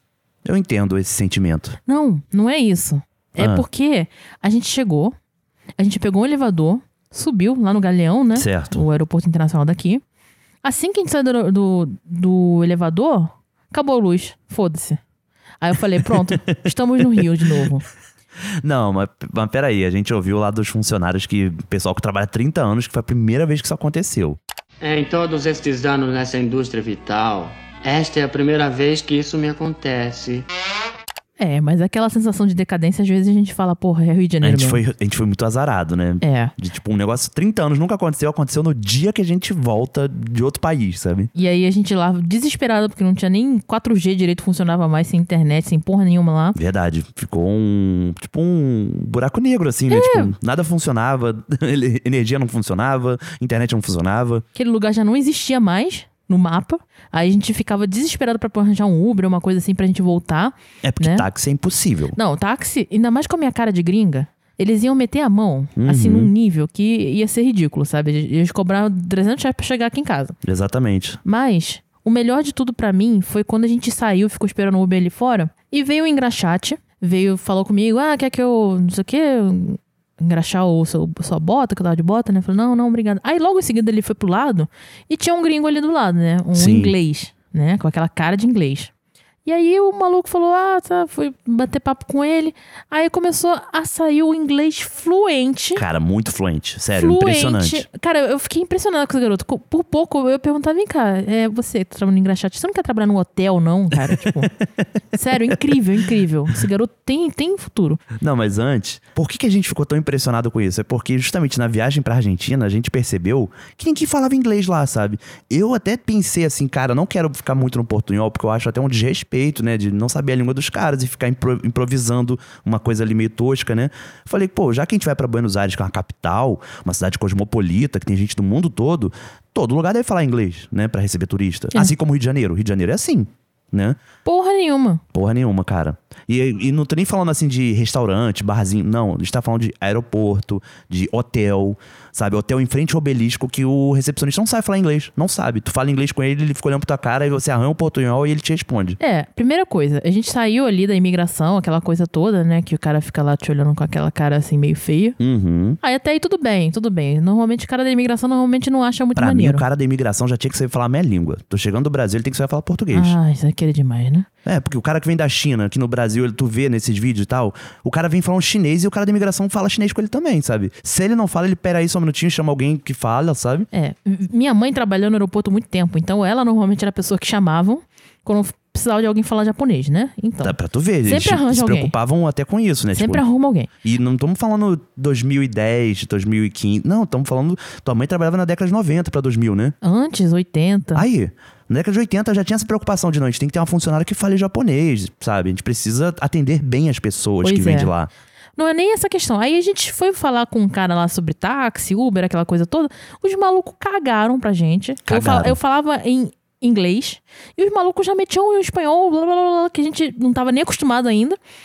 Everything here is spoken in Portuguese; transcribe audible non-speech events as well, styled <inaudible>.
Eu entendo esse sentimento. Não, não é isso. É Ah. porque a gente chegou, a gente pegou um elevador, subiu lá no Galeão, né? Certo. O aeroporto internacional daqui. Assim que a gente saiu do, do, do elevador, acabou a luz. Foda-se. Aí eu falei, <laughs> pronto, estamos no Rio de novo. Não, mas, mas peraí, a gente ouviu lá dos funcionários que. Pessoal que trabalha há 30 anos, que foi a primeira vez que isso aconteceu. É, Em todos estes anos nessa indústria vital, esta é a primeira vez que isso me acontece. É, mas aquela sensação de decadência, às vezes a gente fala, porra, é Rio de A Janeiro gente, mesmo. foi, a gente foi muito azarado, né? É. De tipo, um negócio 30 anos nunca aconteceu, aconteceu no dia que a gente volta de outro país, sabe? E aí a gente lá, desesperada, porque não tinha nem 4G direito, funcionava mais, sem internet, sem porra nenhuma lá. Verdade. Ficou um. Tipo um buraco negro, assim, É. né? Tipo, nada funcionava, <laughs> ele- energia não funcionava, internet não funcionava. Aquele lugar já não existia mais no mapa. Aí a gente ficava desesperado pra arranjar um Uber, uma coisa assim, pra gente voltar. É porque Né? táxi é impossível. Não, táxi, ainda mais com a minha cara de gringa, eles iam meter a mão, assim, num nível que ia ser ridículo, sabe? Eles cobraram 300 reais pra chegar aqui em casa. Exatamente. Mas o melhor de tudo pra mim foi quando a gente saiu, ficou esperando o Uber ali fora, e veio o engraxate, veio, falou comigo, ah, quer que eu, não sei o quê, engraxar o seu, sua bota, que eu tava de bota, né? Eu Falei, não, não, obrigado. Aí logo em seguida ele foi pro lado, e tinha um gringo ali do lado, né? Um Sim. inglês, né? Com aquela cara de inglês. E aí o maluco falou, ah, tá, fui bater papo com ele. Aí começou a sair o inglês fluente Cara, muito fluente. Sério, impressionante. Cara, eu fiquei impressionada com esse garoto. Co- Por pouco eu perguntava, vem cá, é você que tá trabalhando em engraxate, você não quer trabalhar num hotel, não, cara? <laughs> Tipo, sério, incrível, incrível. Esse garoto tem, tem futuro. Não, mas antes, por que, que a gente ficou tão impressionado com isso? É porque justamente na viagem pra Argentina a gente percebeu que ninguém falava inglês lá, sabe? Eu até pensei assim, cara, eu não quero ficar muito no portunhol, porque eu acho até um desrespeito, né? De não saber a língua dos caras e ficar impro- improvisando uma coisa ali meio tosca, né? Falei, pô, já que a gente vai pra Buenos Aires, que é uma capital, uma cidade cosmopolita, que tem gente do mundo todo, todo lugar deve falar inglês, né? Pra receber turista. É. Assim como o Rio de Janeiro. O Rio de Janeiro é assim, né? Porra nenhuma. Porra nenhuma, cara. E, e não tô nem falando assim de restaurante, barzinho. Não, a gente tá falando de aeroporto, de hotel, sabe? Hotel em frente ao obelisco que o recepcionista não sabe falar inglês. Não sabe. Tu fala inglês com ele, ele fica olhando pra tua cara e você arranha um portunhol e ele te responde. É, primeira coisa, a gente saiu ali da imigração, aquela coisa toda, né? Que o cara fica lá te olhando com aquela cara assim meio feia. Uhum. Aí até aí tudo bem, tudo bem. Normalmente o cara da imigração normalmente não acha muito Pra mim, maneiro. o cara da imigração já tinha que saber falar a minha língua. Tô chegando do Brasil, ele tem que saber falar português. Ah, isso aqui é demais, né? É, porque o cara que vem da China, que no Brasil ele, tu vê nesses vídeos e tal, o cara vem falar um chinês e o cara da imigração fala chinês com ele também, sabe? Se ele não fala, ele pera aí só um minutinho, chama alguém que fala, sabe? É, m- minha mãe trabalhou no aeroporto muito tempo, então ela normalmente era a pessoa que chamavam quando f- precisava de alguém falar japonês, né? Então, Dá pra tu ver, Sempre eles arranja se alguém. preocupavam até com isso, né? sempre tipo, arruma alguém. E não estamos falando 2010, 2015. Não, estamos falando. Tua mãe trabalhava na década de 90 pra 2000, né? Antes, 80. Aí, na década de 80 já tinha essa preocupação de não, a gente tem que ter uma funcionária que fale japonês, sabe? A gente precisa atender bem as pessoas que Pois vêm é. de lá. Não é nem essa questão. Aí a gente foi falar com um cara lá sobre táxi, Uber, aquela coisa toda. Os malucos cagaram pra gente. Eu Cagaram. fal- Eu, falava em inglês e os malucos já metiam em espanhol, blá, blá, blá, blá, que a gente não tava nem acostumado ainda.